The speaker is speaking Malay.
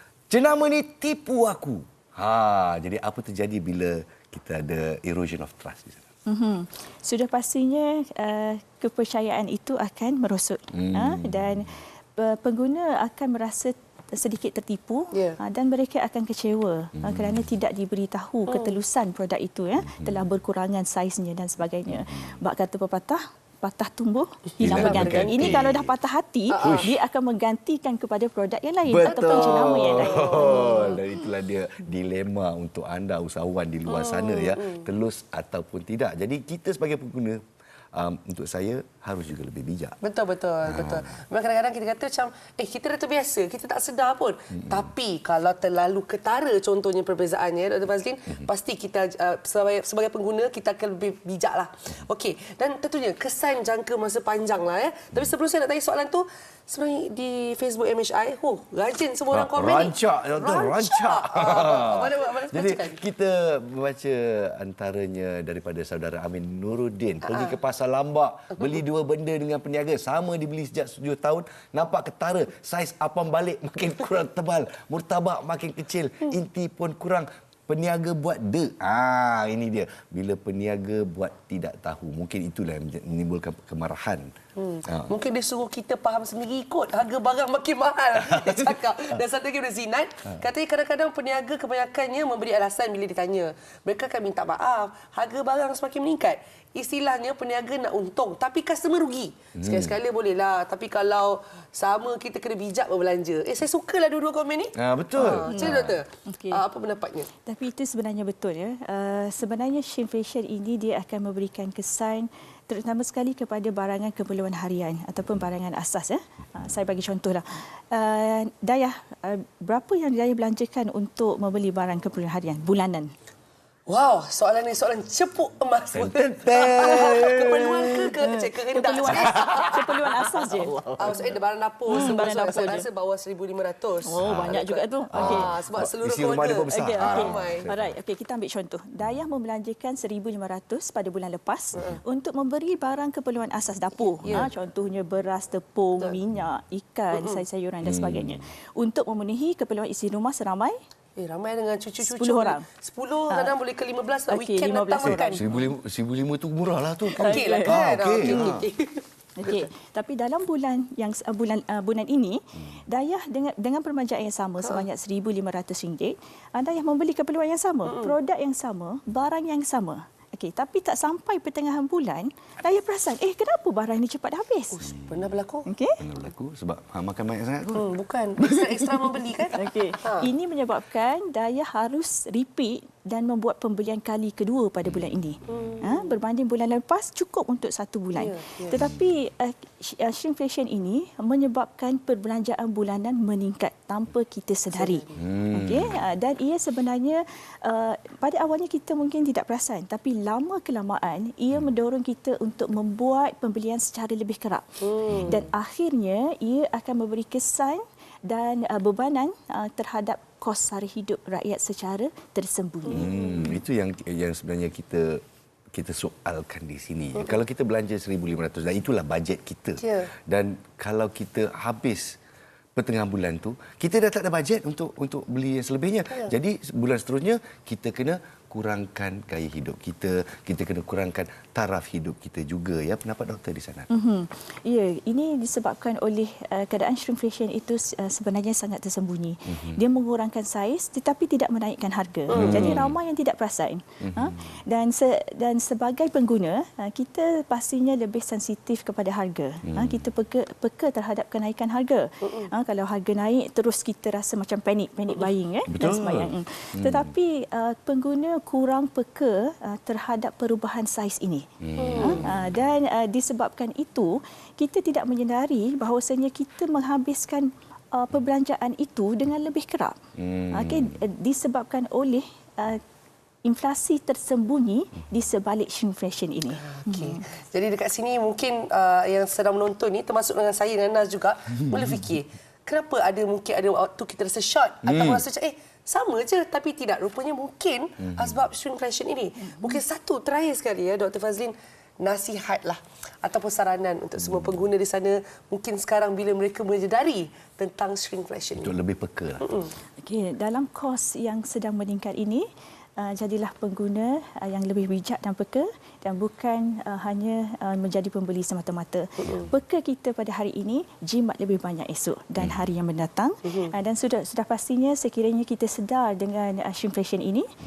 jenama ni tipu aku. Ha, jadi apa terjadi bila kita ada erosion of trust di sana? Mm-hmm. Sudah pastinya uh, kepercayaan itu akan merosot mm. uh, dan uh, pengguna akan merasa sedikit tertipu yeah. uh, dan mereka akan kecewa mm. uh, kerana tidak diberitahu mm. ketelusan produk itu ya mm. telah berkurangan saiznya dan sebagainya. Mm. Bak kata pepatah patah tumbuh hilang berganti. Ini kalau dah patah hati uh-huh. dia akan menggantikan kepada produk yang lain Betul. ataupun jenama yang lain. Dan itulah dia dilema untuk anda usahawan di luar sana ya, hmm. telus ataupun tidak. Jadi kita sebagai pengguna um, untuk saya harus juga lebih bijak. Betul betul ha. betul. Memang kadang-kadang kita kata macam eh kita dah terbiasa, kita tak sedar pun. Hmm. Tapi kalau terlalu ketara contohnya perbezaannya Dr. Fazlin, hmm. pasti kita uh, sebagai sebagai pengguna kita akan lebih bijaklah. Okey, dan tentunya kesan jangka masa panjang lah ya. Tapi sebelum saya nak tanya soalan tu, sebenarnya di Facebook MHI, oh, rajin semua orang komen rancak, ni. Rancak, rancak. mana, mana, Jadi kita baca antaranya daripada saudara Amin Nuruddin pergi ke pasar lambak beli dua benda dengan peniaga. Sama dibeli sejak 7 tahun. Nampak ketara saiz apam balik makin kurang tebal. Murtabak makin kecil. Inti pun kurang. Peniaga buat de. Ah ini dia. Bila peniaga buat tidak tahu mungkin itulah yang menimbulkan kemarahan Hmm. Ha. Mungkin dia suruh kita faham sendiri ikut harga barang makin mahal. Dia cakap. Dan satu lagi dari Zinat, ha. katanya kadang-kadang peniaga kebanyakannya memberi alasan bila ditanya. Mereka akan minta maaf, harga barang semakin meningkat istilahnya peniaga nak untung tapi customer rugi. Hmm. Sekali-sekala bolehlah tapi kalau sama kita kena bijak berbelanja. Eh saya sukalah dua-dua komen ni. Ha, betul. Ha, macam ha. doktor? Okay. Ha, apa pendapatnya? Tapi itu sebenarnya betul ya. Uh, sebenarnya shrinkflation ini dia akan memberikan kesan terutama sekali kepada barangan keperluan harian ataupun barangan asas ya. Uh, saya bagi contohlah. Uh, Dayah, uh, berapa yang Dayah belanjakan untuk membeli barang keperluan harian bulanan? Wow, soalan ni soalan cepuk emas. keperluan ke ke cek ke keperluan asas, keperluan asas je. Ah, maksudnya ada barang dapur hmm, semua barang dapur saya rasa bawah 1500. Oh, ah, banyak juga tu. Okey. Ah, sebab seluruh isi rumah dia pun besar. Okey, okey. Ah. Alright, okey kita ambil contoh. Dayah membelanjakan 1500 pada bulan lepas hmm. untuk memberi barang keperluan asas dapur. Yeah. Ha, contohnya beras, tepung, Betul. minyak, ikan, hmm. sayur-sayuran dan sebagainya. Untuk memenuhi keperluan isi rumah seramai Eh, ramai dengan cucu-cucu. 10 orang. 10 kadang ha. boleh ke 15 lah. Okay, Weekend 15 datang makan. 1,500 tu murah lah tu. Okey lah kan. Ah, okay. Okay. Okay. Okey, tapi dalam bulan yang uh, bulan uh, bulan ini, hmm. Dayah dengan dengan permanjaan yang sama sebanyak RM1,500, uh, Dayah membeli keperluan yang sama, hmm. produk yang sama, barang yang sama. Okey, tapi tak sampai pertengahan bulan, saya perasan, eh kenapa barang ini cepat habis? Oh, pernah berlaku. Okey. Pernah berlaku sebab ha, makan banyak sangat tu. Hmm, bukan, ekstra-ekstra membeli kan? Okey. Ha. Ini menyebabkan Daya harus repeat dan membuat pembelian kali kedua pada bulan ini. Hmm. Ha, berbanding bulan lepas cukup untuk satu bulan. Yeah, yeah. Tetapi uh, shrinkflation ini menyebabkan perbelanjaan bulanan meningkat tanpa kita sedari. Hmm. Okey, uh, dan ia sebenarnya uh, pada awalnya kita mungkin tidak perasan tapi lama kelamaan ia hmm. mendorong kita untuk membuat pembelian secara lebih kerap. Hmm. Dan akhirnya ia akan memberi kesan dan uh, bebanan uh, terhadap kos sara hidup rakyat secara tersembunyi. Hmm, itu yang yang sebenarnya kita kita soalkan di sini. Hmm. Kalau kita belanja 1500 dan itulah bajet kita. Yeah. Dan kalau kita habis pertengahan bulan tu, kita dah tak ada bajet untuk untuk beli yang selebihnya. Yeah. Jadi bulan seterusnya kita kena kurangkan gaya hidup kita, kita kena kurangkan taraf hidup kita juga ya. Pendapat doktor di sana? Mm-hmm. Ya, ini disebabkan oleh uh, keadaan shrinkflation itu uh, sebenarnya sangat tersembunyi. Mm-hmm. Dia mengurangkan saiz tetapi tidak menaikkan harga. Mm-hmm. Jadi ramai yang tidak perasan. Mm-hmm. Ha? Dan se- dan sebagai pengguna, uh, kita pastinya lebih sensitif kepada harga. Mm-hmm. Ha? Kita peka, peka terhadap kenaikan harga. Mm-hmm. Ha? Kalau harga naik terus kita rasa macam panik, panik buying eh Betul. dan sebagainya. Mm. Tetapi uh, pengguna kurang peka uh, terhadap perubahan saiz ini. Hmm. Uh, dan uh, disebabkan itu, kita tidak menyedari bahawasanya kita menghabiskan uh, perbelanjaan itu dengan lebih kerap. Hmm. Okay, disebabkan oleh uh, inflasi tersembunyi di sebalik shrinkflation ini. Okay. Hmm. Jadi dekat sini mungkin uh, yang sedang menonton ni termasuk dengan saya dan Naz juga boleh fikir kenapa ada mungkin ada waktu kita rasa short hmm. atau rasa macam eh sama je tapi tidak rupanya mungkin hmm. sebab shrinkflation ini. Mungkin satu terakhir sekali ya Dr Fazlin nasihatlah ataupun saranan untuk semua pengguna di sana mungkin sekarang bila mereka menyedari tentang shrinkflation untuk ini. lebih peka lah. Okey, dalam kos yang sedang meningkat ini uh, jadilah pengguna uh, yang lebih bijak dan peka dan bukan uh, hanya uh, menjadi pembeli semata-mata. Uh-huh. Peka kita pada hari ini jimat lebih banyak esok dan uh-huh. hari yang mendatang uh-huh. uh, dan sudah sudah pastinya sekiranya kita sedar dengan uh, shrinkflation ini